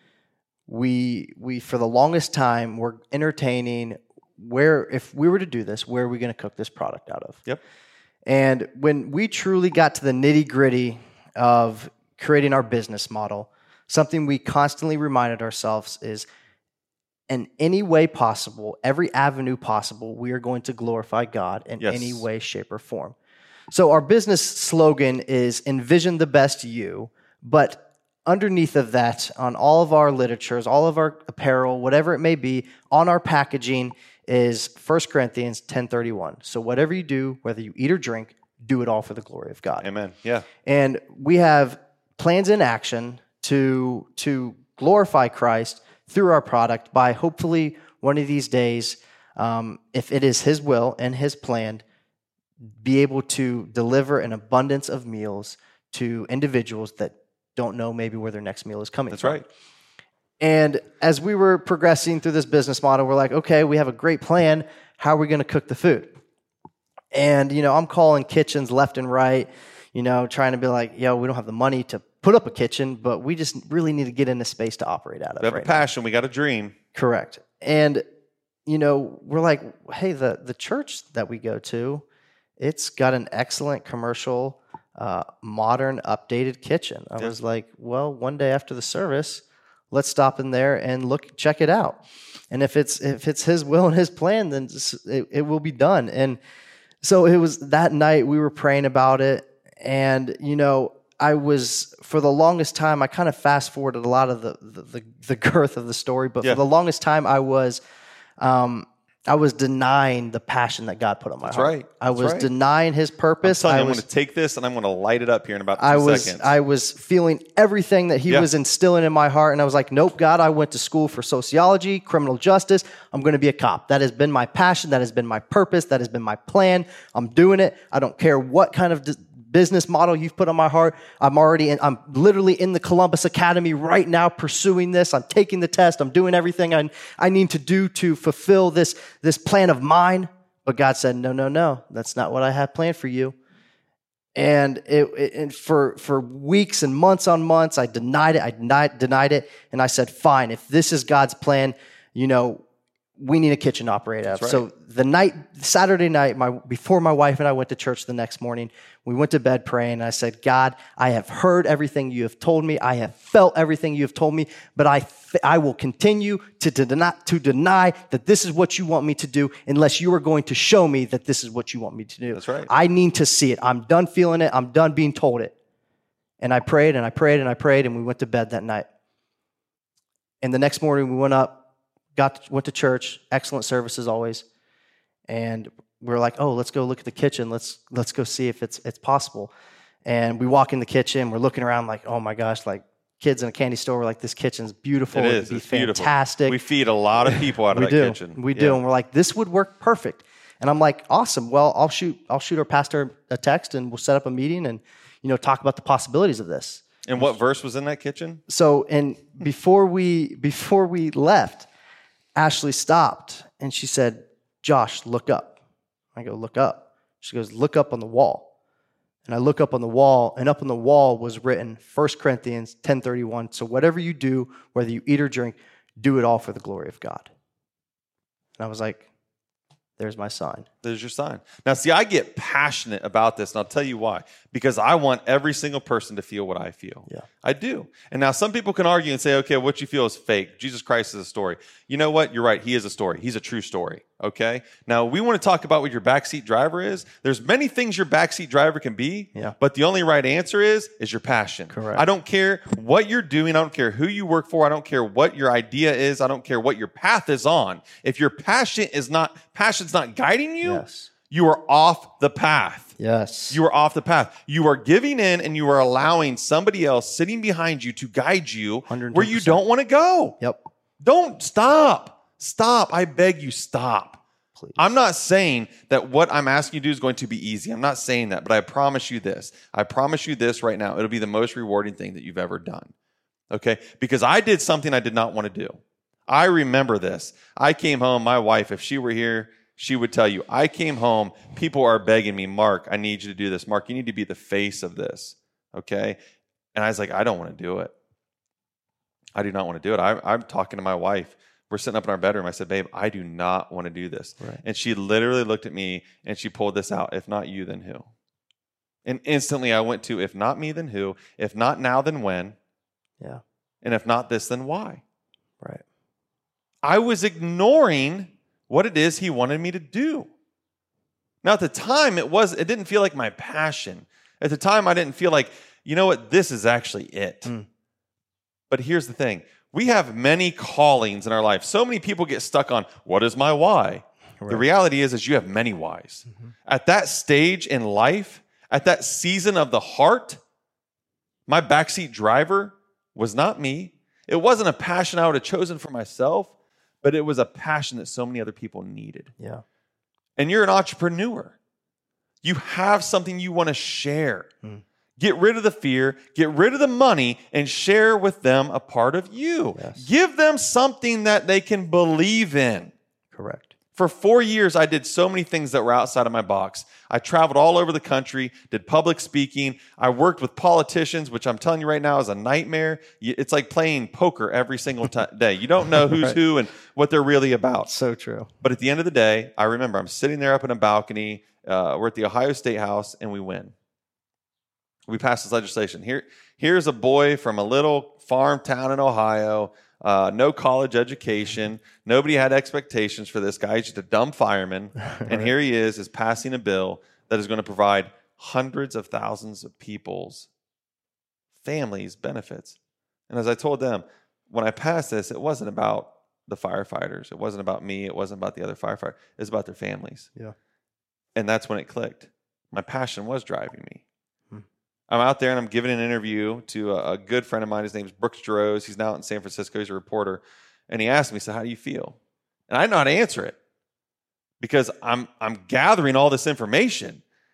we we for the longest time were entertaining where if we were to do this, where are we going to cook this product out of? Yep. And when we truly got to the nitty gritty of creating our business model, something we constantly reminded ourselves is in any way possible, every avenue possible, we are going to glorify God in Yes. any way, shape, or form. So our business slogan is envision the best you, but underneath of that, on all of our literatures, all of our apparel, whatever it may be, on our packaging is 1 Corinthians 10:31. So whatever you do, whether you eat or drink, do it all for the glory of God Amen. Yeah. and we have plans in action to to glorify Christ through our product by hopefully one of these days, um, if it is His will and His plan, be able to deliver an abundance of meals to individuals that don't know maybe where their next meal is coming. That's from. right. And as we were progressing through this business model, we're like, okay, we have a great plan. How are we going to cook the food? And, you know, I'm calling kitchens left and right, you know, trying to be like, yo, we don't have the money to put up a kitchen, but we just really need to get into space to operate out of. We have right a now." passion. We got a dream. Correct. And you know, we're like, hey, the the church that we go to, it's got an excellent commercial, uh, modern, updated kitchen. I Yeah. was like, well, one day after the service, let's stop in there and look, check it out. And if it's if it's His will and His plan, then s- it, it will be done. And so it was that night we were praying about it and you know i was for the longest time i kind of fast forwarded a lot of the the, the, the girth of the story but Yeah. for the longest time i was um i was denying the passion that god put on my That's heart right. i That's was right. denying his I'm purpose telling you, i I'm was going to take this and I'm going to light it up here in about two I was seconds. I was feeling everything that he Yeah. was instilling in my heart, and I was like, "Nope, God, I went to school for sociology, criminal justice. I'm going to be a cop. That has been my passion. That has been my purpose. That has been my plan. I'm doing it. I don't care what kind of d- business model you've put on my heart. I'm already in. I'm literally in the Columbus Academy right now, pursuing this. I'm taking the test. I'm doing everything I I need to do to fulfill this this plan of mine." But God said, "No, no, no. That's not what I have planned for you." and it, it and for for weeks and months on months i denied it i denied, denied it and i said fine if this is god's plan you know we need a kitchen operator so the night saturday night my before my wife and i went to church the next morning we went to bed praying and i said god i have heard everything you have told me i have felt everything you have told me but i f- i will continue to deny to deny that this is what you want me to do unless you are going to show me that this is what you want me to do That's right. I need to see it. I'm done feeling it. I'm done being told it. And I prayed and I prayed and I prayed and we went to bed that night. And the next morning we went up, got went to church, excellent services always. And we're like, "Oh, let's go look at the kitchen. Let's let's go see if it's it's possible." And we walk in the kitchen, we're looking around like, "Oh my gosh, like kids in a candy store, we're like this kitchen's beautiful. it It'd is. be It's beautiful. fantastic." We feed a lot of people out of we that do. kitchen. We Yeah. do, and we're like, this would work perfect. And I'm like, awesome. Well, I'll shoot. I'll shoot our pastor a text, and we'll set up a meeting, and you know, talk about the possibilities of this. And what verse was in that kitchen? So, and before we before we left, Ashley stopped and she said, "Josh, look up." I go, "Look up." She goes, "Look up on the wall." And I look up on the wall, and up on the wall was written 1 Corinthians 10:31. So whatever you do, whether you eat or drink, do it all for the glory of God. And I was like, there's my sign. There's your sign. Now, see, I get passionate about this, and I'll tell you why. Because I want every single person to feel what I feel. Yeah. I do. And now some people can argue and say, okay, what you feel is fake. Jesus Christ is a story. You know what? You're right. He is a story. He's a true story. Okay. Now, we want to talk about what your backseat driver is. There's many things your backseat driver can be, Yeah. but the only right answer is, is your passion. Correct. I don't care what you're doing. I don't care who you work for. I don't care what your idea is. I don't care what your path is on. If your passion is not, passion's not guiding you, Yes. you are off the path. Yes. You are off the path. You are giving in and you are allowing somebody else sitting behind you to guide you where you 110%. don't want to go. yep. Don't stop. Stop. I beg you, stop. Please. I'm not saying that what I'm asking you to do is going to be easy. I'm not saying that, but I promise you this. I promise you this right now. It'll be the most rewarding thing that you've ever done. Okay? Because I did something I did not want to do. I remember this. I came home, my wife, if she were here, she would tell you, I came home, people are begging me, Mark, I need you to do this. Mark, you need to be the face of this. Okay? And I was like, I don't want to do it. I do not want to do it. I, I'm talking to my wife. We're sitting up in our bedroom. I said, Babe, I do not want to do this. Right. And she literally looked at me and she pulled this out if not you, then who? And instantly I went to, if not me, then who? If not now, then when? Yeah. And if not this, then why? Right. I was ignoring what it is he wanted me to do. Now at the time it was it didn't feel like my passion. At the time I didn't feel like, you know what, this is actually it. Mm. But here's the thing. We have many callings in our life. So many people get stuck on what is my why? The Right. reality is is you have many whys. At that stage in life, at that season of the heart, my backseat driver was not me. It wasn't a passion I would have chosen for myself, but it was a passion that so many other people needed yeah. and you're an entrepreneur. You have something you want to share. Mm. Get rid of the fear, get rid of the money, and share with them a part of you. Yes. Give them something that they can believe in. Correct. For four years, I did so many things that were outside of my box. I traveled all over the country, did public speaking. I worked with politicians, which I'm telling you right now is a nightmare. Y- It's like playing poker every single ti- day. You don't know who's Right. who and what they're really about. So true. But at the end of the day, I remember I'm sitting there up in a balcony. Uh, we're at the Ohio State House, and we win. We pass this legislation. Here, here's a boy from a little farm town in Ohio. Uh, no college education. Nobody had expectations for this guy. He's just a dumb fireman, and here he is, is passing a bill that is going to provide hundreds of thousands of people's families benefits. And as I told them, when I passed this, it wasn't about the firefighters. It wasn't about me. It wasn't about the other firefighter. It's about their families. Yeah. And that's when it clicked. My passion was driving me. Hmm. I'm out there and I'm giving an interview to a, a good friend of mine. His name's Brooks Jarose. He's now out in San Francisco. He's a reporter. And he asked me, so how do you feel? And I didn't know how to answer it because I'm I'm gathering all this information.